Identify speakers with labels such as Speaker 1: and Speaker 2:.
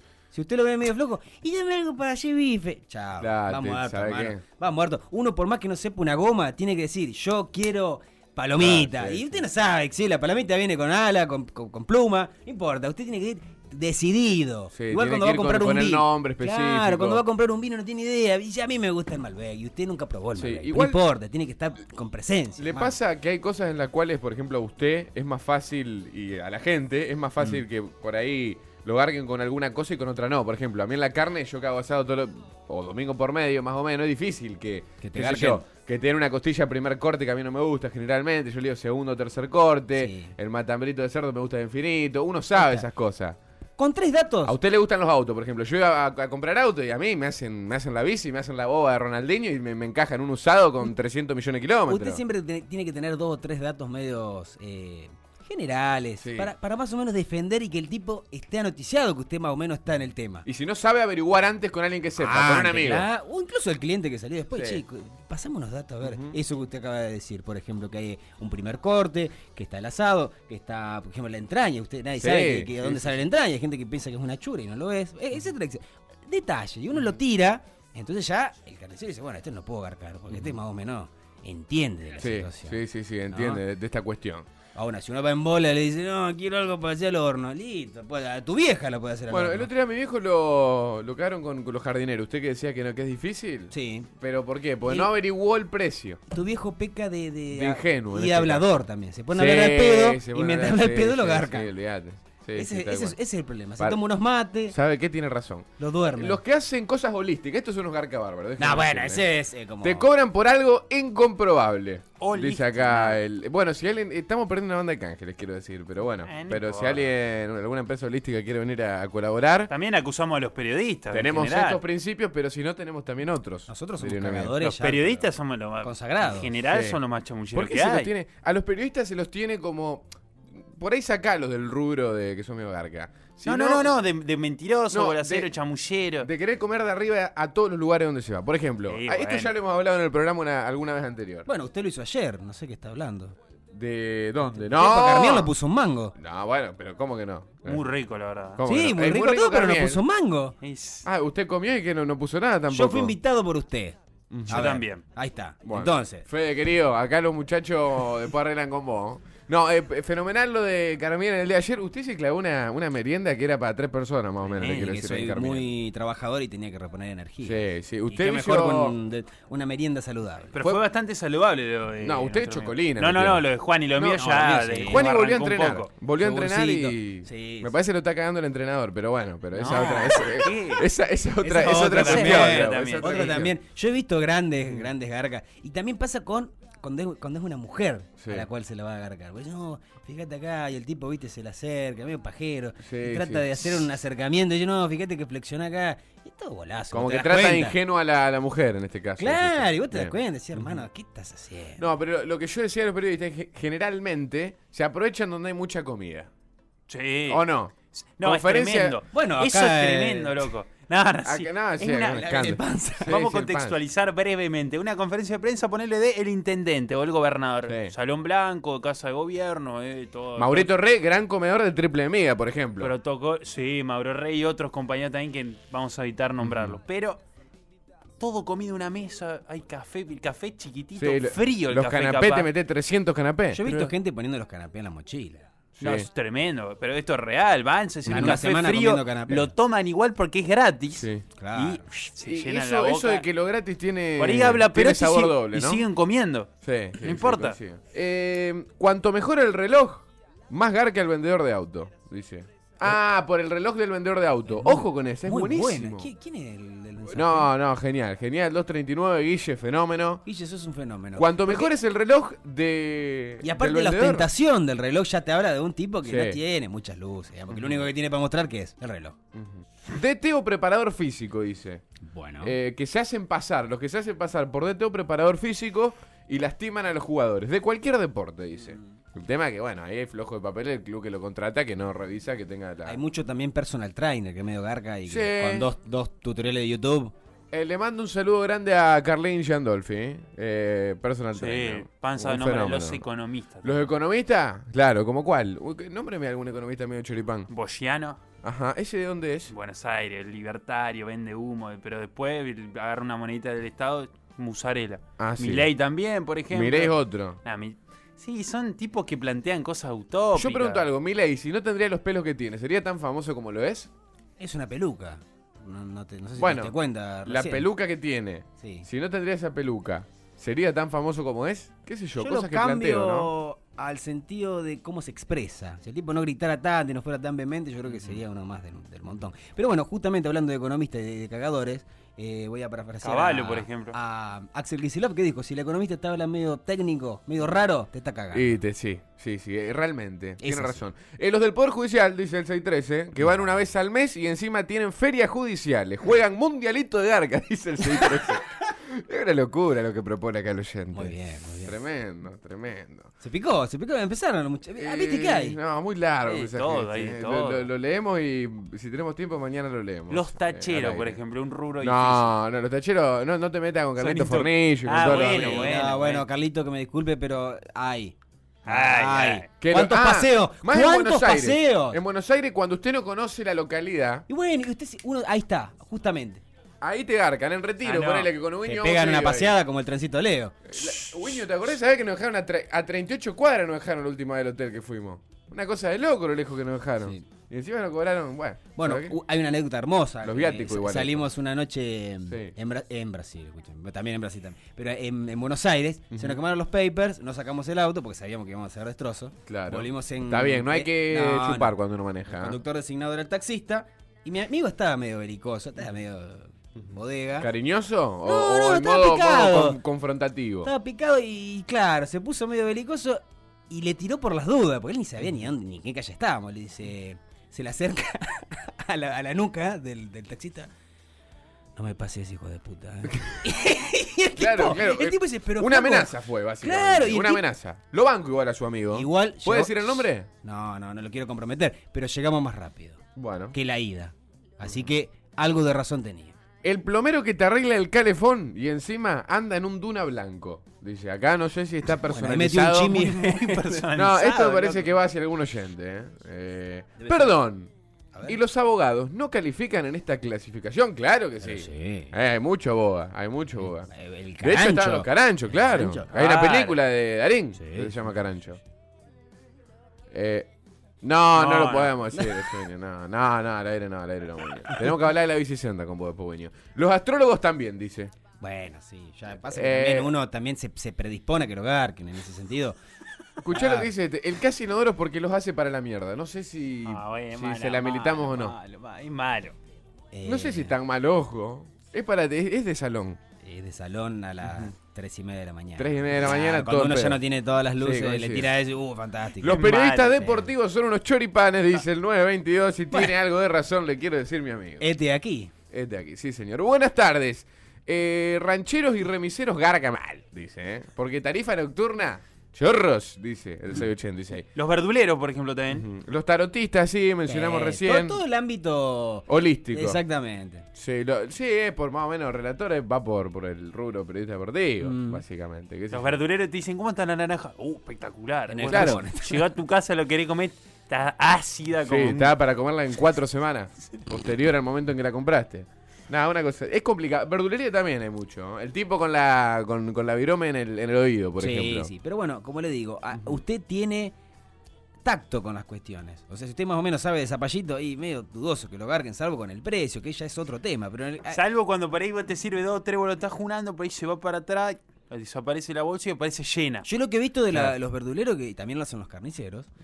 Speaker 1: Si usted lo ve medio flojo, y dame algo para allí, bife. Chao.
Speaker 2: Claro,
Speaker 1: va
Speaker 2: te-
Speaker 1: muerto,
Speaker 2: ¿sabe
Speaker 1: hermano.
Speaker 2: qué?
Speaker 1: Va muerto. Uno, por más que no sepa una goma, tiene que decir, yo quiero palomita.
Speaker 2: Ah, sí,
Speaker 1: y usted
Speaker 2: sí.
Speaker 1: no sabe, que si la palomita viene con ala, con, con- con pluma. No importa, usted tiene que ir decidido.
Speaker 2: Sí,
Speaker 1: Igual
Speaker 2: tiene
Speaker 1: cuando va a
Speaker 2: que ir con-
Speaker 1: comprar un
Speaker 2: con el
Speaker 1: vino.
Speaker 2: nombre específico.
Speaker 1: Claro, cuando va a comprar un vino no tiene idea. Y ya a mí me gusta el Malbec. Y usted nunca probó el
Speaker 2: Sí,
Speaker 1: Malbec.
Speaker 2: igual-
Speaker 1: no importa, tiene que estar con presencia.
Speaker 2: ¿Le
Speaker 1: hermano.
Speaker 2: pasa que hay cosas en las cuales, por ejemplo, a usted es más fácil, y a la gente, es más
Speaker 1: Mm.
Speaker 2: fácil que por ahí lo garguen con alguna cosa y con otra no? Por ejemplo, a mí en la carne yo cago asado todo lo- o domingo por medio, más o menos, es difícil que,
Speaker 1: Que te
Speaker 2: qué sé
Speaker 1: garquen.
Speaker 2: yo, que tener una costilla primer corte que a mí no me gusta generalmente, yo le digo segundo o tercer corte,
Speaker 1: Sí.
Speaker 2: el matambrito de cerdo me gusta de infinito, uno sabe esas cosas.
Speaker 1: Con tres datos.
Speaker 2: A usted le gustan los autos, por ejemplo. Yo iba a, a comprar auto y a mí me hacen, me hacen la bici, me hacen la boba de Ronaldinho y me, me encajan un usado con 300 millones de kilómetros.
Speaker 1: Usted siempre te- tiene que tener dos o tres datos medios. eh, generales,
Speaker 2: Sí.
Speaker 1: para, para más o menos defender y que el tipo esté anoticiado que usted más o menos está en el tema.
Speaker 2: Y si no sabe averiguar antes con alguien que sepa,
Speaker 1: Ah,
Speaker 2: con un amigo.
Speaker 1: claro. O incluso el cliente que salió después,
Speaker 2: Sí.
Speaker 1: chico, pasame unos datos a ver. Eso que usted acaba de decir, por ejemplo, que hay un primer corte, que está el asado, que está, por ejemplo, la entraña. Usted nadie
Speaker 2: Sí,
Speaker 1: sabe que, que
Speaker 2: sí,
Speaker 1: dónde
Speaker 2: sí,
Speaker 1: sale la entraña. Hay gente que piensa que es una chura y no lo es. E- etcétera, etcétera. Detalle. Y uno lo tira, entonces ya el carnicero dice, bueno, este no puedo garcar, porque este más o menos entiende de la
Speaker 2: Sí,
Speaker 1: situación.
Speaker 2: sí, sí, sí, entiende de, de esta cuestión.
Speaker 1: Ahora, si uno va en bola y le dice, no, quiero algo para hacer al horno, listo, pues, a tu vieja la puede hacer al
Speaker 2: Bueno,
Speaker 1: horno.
Speaker 2: el otro día mi viejo lo, lo cagaron con, con los jardineros. Usted que decía que no, que es difícil.
Speaker 1: Sí.
Speaker 2: ¿Pero por qué? Porque
Speaker 1: Y-
Speaker 2: no averiguó el precio.
Speaker 1: Tu viejo peca de,
Speaker 2: De ingenuo,
Speaker 1: y
Speaker 2: en
Speaker 1: de
Speaker 2: este
Speaker 1: hablador también. Se pone a
Speaker 2: Sí,
Speaker 1: hablar al
Speaker 2: se
Speaker 1: pedo y
Speaker 2: pone a
Speaker 1: mientras habla
Speaker 2: hablar,
Speaker 1: al pedo
Speaker 2: sí,
Speaker 1: lo
Speaker 2: sí,
Speaker 1: garca.
Speaker 2: Sí, olvídate. Sí,
Speaker 1: ese,
Speaker 2: sí, tal
Speaker 1: ese es,
Speaker 2: cual.
Speaker 1: ese es el problema. Se
Speaker 2: Para-
Speaker 1: toma unos mates,
Speaker 2: ¿Sabe qué? Tiene razón.
Speaker 1: lo duerme.
Speaker 2: Los que hacen cosas holísticas, estos son unos garca bárbaros. déjame
Speaker 1: No, bueno,
Speaker 2: decirle.
Speaker 1: ese es eh, como.
Speaker 2: Te cobran por algo incomprobable. Dice
Speaker 3: Holística.
Speaker 2: acá el. Bueno, si alguien. eh, Estamos perdiendo una banda de canje, les quiero decir, pero bueno.
Speaker 3: Eh, no
Speaker 2: pero si
Speaker 3: importa.
Speaker 2: alguien, alguna empresa holística quiere venir a, a colaborar,
Speaker 3: También acusamos a los periodistas. en
Speaker 2: tenemos
Speaker 3: general.
Speaker 2: estos principios, pero si no, tenemos también otros.
Speaker 1: Nosotros somos
Speaker 2: Diría un amigo.
Speaker 1: cagadores.
Speaker 3: Los
Speaker 1: ya, pero-
Speaker 3: periodistas somos los más
Speaker 1: Consagrados.
Speaker 3: En general
Speaker 2: Sí.
Speaker 3: son los más
Speaker 2: ¿Por
Speaker 3: chamulleros
Speaker 2: qué
Speaker 3: que
Speaker 2: se los
Speaker 3: hay.
Speaker 2: tiene? A los periodistas se los tiene como. Por ahí sacalos del rubro de que son medio garca. Si
Speaker 3: no, no, no, no, de, de mentiroso,
Speaker 2: No,
Speaker 3: bolacero,
Speaker 2: de-
Speaker 3: chamullero.
Speaker 2: De querer comer de arriba a todos los lugares donde se va. Por ejemplo,
Speaker 3: Sí,
Speaker 2: a- esto
Speaker 3: bueno.
Speaker 2: ya lo hemos hablado en el programa una- alguna vez anterior.
Speaker 1: Bueno, usted lo hizo ayer, no sé qué está hablando.
Speaker 2: ¿De dónde?
Speaker 1: Pepa Carmiel
Speaker 2: No.
Speaker 1: lo puso un mango.
Speaker 2: No, bueno, pero ¿cómo que no?
Speaker 3: Muy rico, la verdad.
Speaker 2: ¿Cómo que
Speaker 1: Sí,
Speaker 2: no?
Speaker 1: muy
Speaker 2: Es
Speaker 1: rico todo, pero no
Speaker 2: Carmiel.
Speaker 1: puso un mango.
Speaker 3: Es-
Speaker 2: Ah, usted comió y que no, no puso nada tampoco.
Speaker 1: Yo fui invitado por usted.
Speaker 3: Yo
Speaker 1: A ver,
Speaker 3: también.
Speaker 1: Ahí está.
Speaker 2: Bueno,
Speaker 1: Entonces,
Speaker 2: Fede, querido, acá los muchachos después arreglan con vos. No, eh, p- fenomenal lo de Carmiel en el día de ayer. Usted se clavó una, una merienda que era para tres personas más o menos, le
Speaker 1: eh,
Speaker 2: quiero
Speaker 1: que
Speaker 2: decir, ahí,
Speaker 1: soy
Speaker 2: Carmiel.
Speaker 1: muy trabajador y tenía que reponer energía.
Speaker 2: Sí, sí.
Speaker 1: Y qué
Speaker 2: Usted
Speaker 1: mejor
Speaker 2: hizo...
Speaker 1: con de- una merienda saludable.
Speaker 3: Pero
Speaker 2: Fue-
Speaker 3: fue, bastante saludable lo de.
Speaker 2: No, usted
Speaker 3: nuestro
Speaker 2: echó
Speaker 3: amigo.
Speaker 2: colina,
Speaker 3: No, no,
Speaker 2: metió.
Speaker 3: no, lo de Juan y lo
Speaker 2: No,
Speaker 3: mío
Speaker 2: no,
Speaker 3: ya.
Speaker 1: lo mío sí.
Speaker 3: de-
Speaker 2: Juan y
Speaker 3: arrancó
Speaker 2: volvió a
Speaker 3: un
Speaker 2: entrenar.
Speaker 3: poco.
Speaker 2: Volvió a entrenar y.
Speaker 1: Segurcito. Sí,
Speaker 2: me
Speaker 1: sí.
Speaker 2: parece que lo está cagando el entrenador, pero bueno, pero esa
Speaker 3: No.
Speaker 2: otra. Esa,
Speaker 3: ¿Qué?
Speaker 2: esa, esa otra,
Speaker 3: Esa
Speaker 2: es otra,
Speaker 3: otra
Speaker 2: cuestión,
Speaker 3: también, otra
Speaker 2: digamos,
Speaker 3: también.
Speaker 2: esa
Speaker 3: Otra
Speaker 1: Otra
Speaker 2: cuestión.
Speaker 1: también. Yo he visto grandes, grandes gargas. Y también pasa con cuando es, cuando es una mujer
Speaker 2: Sí.
Speaker 1: a la cual se la va a garcar. Pues no, fíjate acá, y el tipo, viste, se la acerca, medio pajero.
Speaker 2: Sí,
Speaker 1: y trata
Speaker 2: sí.
Speaker 1: de hacer un acercamiento. Y yo, no, fíjate que flexiona acá. Y todo golazo.
Speaker 2: Como
Speaker 1: vos te
Speaker 2: que
Speaker 1: das
Speaker 2: trata de
Speaker 1: cuenta.
Speaker 2: ingenua a la, a la mujer en este caso. es
Speaker 1: Claro,
Speaker 2: eso.
Speaker 1: y vos te das
Speaker 2: Bien.
Speaker 1: cuenta, decís, hermano, ¿qué estás haciendo?
Speaker 2: No, pero lo que yo decía a los periodistas es que generalmente se aprovechan donde hay mucha comida.
Speaker 3: Sí.
Speaker 2: ¿O no?
Speaker 3: No,
Speaker 2: Conferencia-
Speaker 3: es tremendo.
Speaker 1: Bueno,
Speaker 3: Eso
Speaker 1: acá,
Speaker 3: es
Speaker 1: eh,
Speaker 3: tremendo, loco. Nada, no,
Speaker 2: Acá-
Speaker 3: Ah, sí.
Speaker 2: no,
Speaker 3: Es
Speaker 2: sí,
Speaker 3: una-
Speaker 2: acá me
Speaker 1: la-
Speaker 2: encanta.
Speaker 1: el panza.
Speaker 2: Sí,
Speaker 3: Vamos
Speaker 2: sí,
Speaker 3: a
Speaker 2: el panza.
Speaker 3: contextualizar brevemente. Una conferencia de prensa, ponerle de el intendente o el gobernador.
Speaker 2: Sí.
Speaker 3: Salón Blanco, Casa de Gobierno, eh, todo.
Speaker 2: Maurito Re, gran comedor de triple mega, por ejemplo.
Speaker 3: Pero tocó, sí, Mauro Rey y otros compañeros también que vamos a evitar nombrarlos. Pero todo comido en una mesa, hay café, el café chiquitito,
Speaker 2: Sí, lo-
Speaker 3: frío el
Speaker 2: Los
Speaker 3: café.
Speaker 2: canapés,
Speaker 3: capaz.
Speaker 2: te metés 300 canapés.
Speaker 1: Yo he visto
Speaker 2: eh, Pero-
Speaker 1: gente poniendo los canapés en la mochila.
Speaker 3: No,
Speaker 2: Sí.
Speaker 3: es tremendo, pero esto es real, van, se sirven
Speaker 1: En
Speaker 3: un
Speaker 1: una
Speaker 3: café
Speaker 1: semana
Speaker 3: frío,
Speaker 1: comiendo canapé.
Speaker 3: lo toman igual porque es gratis.
Speaker 2: Sí.
Speaker 1: Claro.
Speaker 3: Y uff, se
Speaker 2: Y
Speaker 3: llenan
Speaker 2: eso,
Speaker 3: la boca.
Speaker 2: eso de que lo gratis tiene,
Speaker 3: Por ahí habla
Speaker 2: Eh, tiene
Speaker 3: pero este
Speaker 2: sabor doble,
Speaker 3: y
Speaker 2: ¿no?
Speaker 3: siguen comiendo.
Speaker 2: Sí, sí, sí,
Speaker 3: importa.
Speaker 2: coincido. Eh, cuanto mejor el reloj, más garca el vendedor de auto, dice. Ah, por el reloj del vendedor de auto. Ojo con ese, es
Speaker 1: Muy buena.
Speaker 2: buenísimo.
Speaker 1: ¿Qui- ¿Quién es el, del mensaje?
Speaker 2: No, no, genial, genial. 239, Guille, fenómeno.
Speaker 1: Guille, sos un fenómeno.
Speaker 2: Cuanto mejor es el reloj de.
Speaker 1: Y aparte
Speaker 2: del
Speaker 1: la
Speaker 2: vendedor.
Speaker 1: ostentación del reloj ya te habla de un tipo que
Speaker 2: Sí.
Speaker 1: no tiene muchas luces, ¿eh? porque lo único que tiene para mostrar que es el reloj.
Speaker 2: DT o preparador físico, dice.
Speaker 1: Bueno.
Speaker 2: Eh, que se hacen pasar, los que se hacen pasar por DT o preparador físico y lastiman a los jugadores, de cualquier deporte, dice.
Speaker 1: Mm.
Speaker 2: El tema es que, bueno, ahí es flojo de papel el club que lo contrata, que no revisa, que tenga la...
Speaker 1: Hay mucho también personal trainer que es medio garca y que
Speaker 2: Eh, Sí.
Speaker 1: con dos, dos tutoriales de YouTube.
Speaker 2: Eh, le mando un saludo grande a Carlín Gandolfi, ¿eh? Eh, personal
Speaker 3: Sí,
Speaker 2: trainer.
Speaker 3: panza de
Speaker 2: Un
Speaker 3: nombre de
Speaker 2: fenómeno.
Speaker 3: los economistas.
Speaker 2: ¿Los economistas? Claro, ¿como cuál? Uy, que- Nómbreme algún economista medio choripán.
Speaker 3: Boschiano,
Speaker 2: Ajá, ¿ese de dónde es?
Speaker 3: Buenos Aires, libertario, vende humo, pero después agarra una monedita del Estado, musarela.
Speaker 2: Ah, sí.
Speaker 3: Milei también, por ejemplo.
Speaker 2: Miréis otro.
Speaker 3: Nah, mi- Sí, son tipos que plantean cosas utópicas.
Speaker 2: Yo pregunto algo, Milei, si no tendría los pelos que tiene, ¿sería tan famoso como lo es?
Speaker 1: Es una peluca. No, no te, no sé si te
Speaker 2: Bueno,
Speaker 1: diste cuenta.
Speaker 2: La
Speaker 1: recién.
Speaker 2: peluca que tiene.
Speaker 1: Sí.
Speaker 2: Si no tendría esa peluca, ¿sería tan famoso como es? ¿Qué sé yo?
Speaker 1: Yo lo
Speaker 2: cosas que
Speaker 1: cambio
Speaker 2: planteo, ¿no?
Speaker 1: al sentido de cómo se expresa. Si el tipo no gritara tanto y no fuera tan vehemente, yo creo que sería uno más del, del montón. Pero bueno, justamente hablando de economistas y de, de cagadores, eh, voy a parafrasear
Speaker 3: Cavallo,
Speaker 1: a,
Speaker 3: por ejemplo.
Speaker 1: a Axel Kicillof que dijo, si el economista te habla medio técnico, medio raro, te está cagando.
Speaker 2: Y te- sí, sí, sí, eh, realmente. Tiene
Speaker 1: así.
Speaker 2: razón. Eh, los del Poder Judicial, dice el 613, que van una vez al mes y encima tienen ferias judiciales. Juegan mundialito de garca, dice el 613. Es una locura lo que propone acá el oyente.
Speaker 1: Muy bien, muy bien.
Speaker 2: Tremendo, tremendo.
Speaker 1: Se picó, se picó, empezaron los muchachos. Ah, ¿viste qué hay?
Speaker 2: Eh, No, muy largo.
Speaker 3: Sí,
Speaker 2: esa
Speaker 3: todo,
Speaker 2: gente,
Speaker 3: hay de
Speaker 2: eh.
Speaker 3: todo.
Speaker 2: Lo, lo- lo leemos y si tenemos tiempo mañana lo leemos.
Speaker 3: Los
Speaker 2: eh,
Speaker 3: tacheros,
Speaker 2: al
Speaker 3: por
Speaker 2: aire.
Speaker 3: ejemplo, un rubro difícil.
Speaker 2: No, no, los tacheros, no, no te metas con Carlitos
Speaker 3: intro-
Speaker 2: Fornillo. y con
Speaker 3: Ah,
Speaker 2: todos los
Speaker 3: bueno,
Speaker 2: amigos.
Speaker 3: bueno,
Speaker 1: Ah,
Speaker 3: bueno.
Speaker 1: bueno, Carlito, que me disculpe, pero hay.
Speaker 3: Ay, ay.
Speaker 2: Que lo-
Speaker 1: ¿Cuántos
Speaker 2: ah,
Speaker 1: paseos?
Speaker 2: más en
Speaker 1: ¿Cuántos
Speaker 2: Buenos Aires.
Speaker 1: paseos?
Speaker 2: En Buenos Aires, cuando usted no conoce la localidad,
Speaker 1: Y bueno, y usted, si- uno, ahí está, justamente.
Speaker 2: ahí te garcan, en retiro,
Speaker 3: Ah, no.
Speaker 2: ponele que con Uño.
Speaker 1: Te
Speaker 2: vos
Speaker 1: pegan
Speaker 2: te
Speaker 1: una
Speaker 2: ibas.
Speaker 1: paseada como el trencito de Leo.
Speaker 2: La- Uño, ¿te acordás? ¿Sabés que nos dejaron a, tre- a 38 cuadras? Nos dejaron la última del hotel que fuimos. Una cosa de loco lo lejos que nos dejaron.
Speaker 1: Sí.
Speaker 2: Y encima nos cobraron, bueno.
Speaker 1: Bueno,
Speaker 2: ¿sabés qué?
Speaker 1: u- hay una anécdota hermosa.
Speaker 2: Los
Speaker 1: que
Speaker 2: viáticos
Speaker 1: sa-
Speaker 2: igual.
Speaker 1: Salimos una noche em,
Speaker 2: Sí.
Speaker 1: en, Bra- en Brasil, escúchame, también en Brasil también. Pero en, en Buenos Aires se nos quemaron los papers, no sacamos el auto porque sabíamos que íbamos a hacer destrozo.
Speaker 2: claro.
Speaker 1: Volvimos en...
Speaker 2: Está bien, no hay
Speaker 1: eh,
Speaker 2: que
Speaker 1: no, no.
Speaker 2: chupar cuando uno maneja.
Speaker 1: El
Speaker 2: ¿eh?
Speaker 1: conductor designado era el taxista y mi amigo estaba medio belicoso, estaba medio bodega.
Speaker 2: ¿Cariñoso? ¿O,
Speaker 1: No,
Speaker 2: o
Speaker 1: no,
Speaker 2: en
Speaker 1: estaba
Speaker 2: modo,
Speaker 1: picado.
Speaker 2: modo con- confrontativo?
Speaker 1: Estaba picado y claro, se puso medio belicoso y le tiró por las dudas, porque él ni sabía ni dónde, ni en qué calle estábamos. Le dice, se le acerca a la, a la nuca del, del taxista. No me pases, hijo de puta. ¿eh". y el
Speaker 2: Claro,
Speaker 1: tipo,
Speaker 2: claro,
Speaker 1: El
Speaker 2: eh,
Speaker 1: tipo dice, pero.
Speaker 2: Una
Speaker 1: flaco,
Speaker 2: amenaza fue, básicamente.
Speaker 1: Claro, y el
Speaker 2: una
Speaker 1: tipo-
Speaker 2: amenaza. Lo banco igual a su amigo.
Speaker 1: Igual.
Speaker 2: ¿Puede
Speaker 1: llegó-
Speaker 2: decir el nombre?
Speaker 1: No, no, no lo quiero comprometer. Pero llegamos más rápido
Speaker 2: Bueno.
Speaker 1: que la ida. Así que algo de razón tenía.
Speaker 2: El plomero que te arregla el calefón y encima anda en un duna blanco. Dice, acá no sé si está
Speaker 1: Bueno, ahí metió un
Speaker 2: personalizado.
Speaker 1: chimi.
Speaker 2: No, esto me parece
Speaker 3: loco.
Speaker 2: que va hacia algún oyente. ¿eh? Eh,
Speaker 1: Debe
Speaker 2: perdón.
Speaker 1: A ver.
Speaker 2: ¿Y los abogados no califican en esta clasificación? Claro que sí.
Speaker 1: Pero sí.
Speaker 2: Eh, hay mucho boba, hay mucho boba.
Speaker 1: El, el
Speaker 2: De hecho
Speaker 1: carancho.
Speaker 2: están los caranchos, claro.
Speaker 1: Carancho. Ah,
Speaker 2: Hay una
Speaker 3: Claro.
Speaker 2: película de Darín
Speaker 1: Sí.
Speaker 2: que se llama Carancho. Eh, no, no,
Speaker 3: No,
Speaker 2: lo
Speaker 3: no.
Speaker 2: podemos decir, Eugenio, No, no, no, al aire no, al aire no. Muñoz. Tenemos que hablar de la bicicenda con vos, Pueño. Los astrólogos también, dice.
Speaker 1: Bueno, sí, ya pasa que
Speaker 2: Eh.
Speaker 1: también uno también se, se predispone a que lo garquen en ese sentido.
Speaker 2: Escuchá lo
Speaker 1: Ah.
Speaker 2: que dice este, El casi inodoro porque los hace para la mierda. No sé si,
Speaker 3: Ah, bueno,
Speaker 2: si
Speaker 3: malo,
Speaker 2: se la
Speaker 3: malo,
Speaker 2: militamos o no.
Speaker 3: malo, malo, es malo.
Speaker 1: Eh,
Speaker 2: No sé si tan mal ojo. Es para es es de salón.
Speaker 1: Es de salón a las tres y media de la mañana.
Speaker 2: Tres y media de la
Speaker 1: Ah,
Speaker 2: mañana,
Speaker 1: Cuando
Speaker 2: todo
Speaker 1: uno
Speaker 2: pedo.
Speaker 1: ya no tiene todas las
Speaker 2: Sí,
Speaker 1: luces, le
Speaker 2: coincido.
Speaker 1: tira eso, uh, fantástico.
Speaker 2: Los periodistas
Speaker 3: malo,
Speaker 2: deportivos son unos choripanes, dice
Speaker 1: Ah.
Speaker 2: el 922. Si tiene algo de razón, le quiero decir mi amigo.
Speaker 1: Este de aquí.
Speaker 2: Este aquí, sí, señor. Buenas tardes. Eh, rancheros y remiseros garga mal, dice, ¿eh? Porque tarifa nocturna, chorros, dice el 686.
Speaker 3: Los verduleros, por ejemplo, también.
Speaker 2: Mm, Los tarotistas, sí, mencionamos
Speaker 1: Eh,
Speaker 2: recién.
Speaker 1: Todo, todo el ámbito.
Speaker 2: Holístico.
Speaker 1: Exactamente.
Speaker 2: Sí, lo- sí, eh, por más o menos relatores, va por, por el rubro periodista deportivo,
Speaker 1: Mm.
Speaker 2: básicamente. qué sé
Speaker 3: Los
Speaker 2: yo.
Speaker 3: verduleros te dicen, ¿cómo está la naranja? Uh, espectacular.
Speaker 1: En el
Speaker 3: Bueno,
Speaker 2: carbón.
Speaker 3: Llegó a tu casa, lo querés comer, está ácida
Speaker 2: Sí,
Speaker 3: como un-
Speaker 2: estaba para comerla en cuatro semanas, posterior al momento en que la compraste. Nada, una cosa. Es complicado. Verdulería también hay mucho. ¿no? El tipo con la con, con la virome en el, en el oído, por
Speaker 1: sí,
Speaker 2: ejemplo.
Speaker 1: sí. Pero bueno, como le digo, a- usted tiene tacto con las cuestiones. O sea, si usted más o menos sabe de zapallito, y medio dudoso que lo garquen, salvo con el precio, que ya es otro tema. Pero en el-
Speaker 2: Ah.
Speaker 1: a-
Speaker 3: Salvo cuando por ahí vos te sirve dos, tres, vos lo estás junando, por ahí se va para atrás, desaparece la bolsa y aparece llena.
Speaker 1: Yo lo que he visto de la-
Speaker 2: Claro.
Speaker 1: los verduleros, que también lo hacen los carniceros,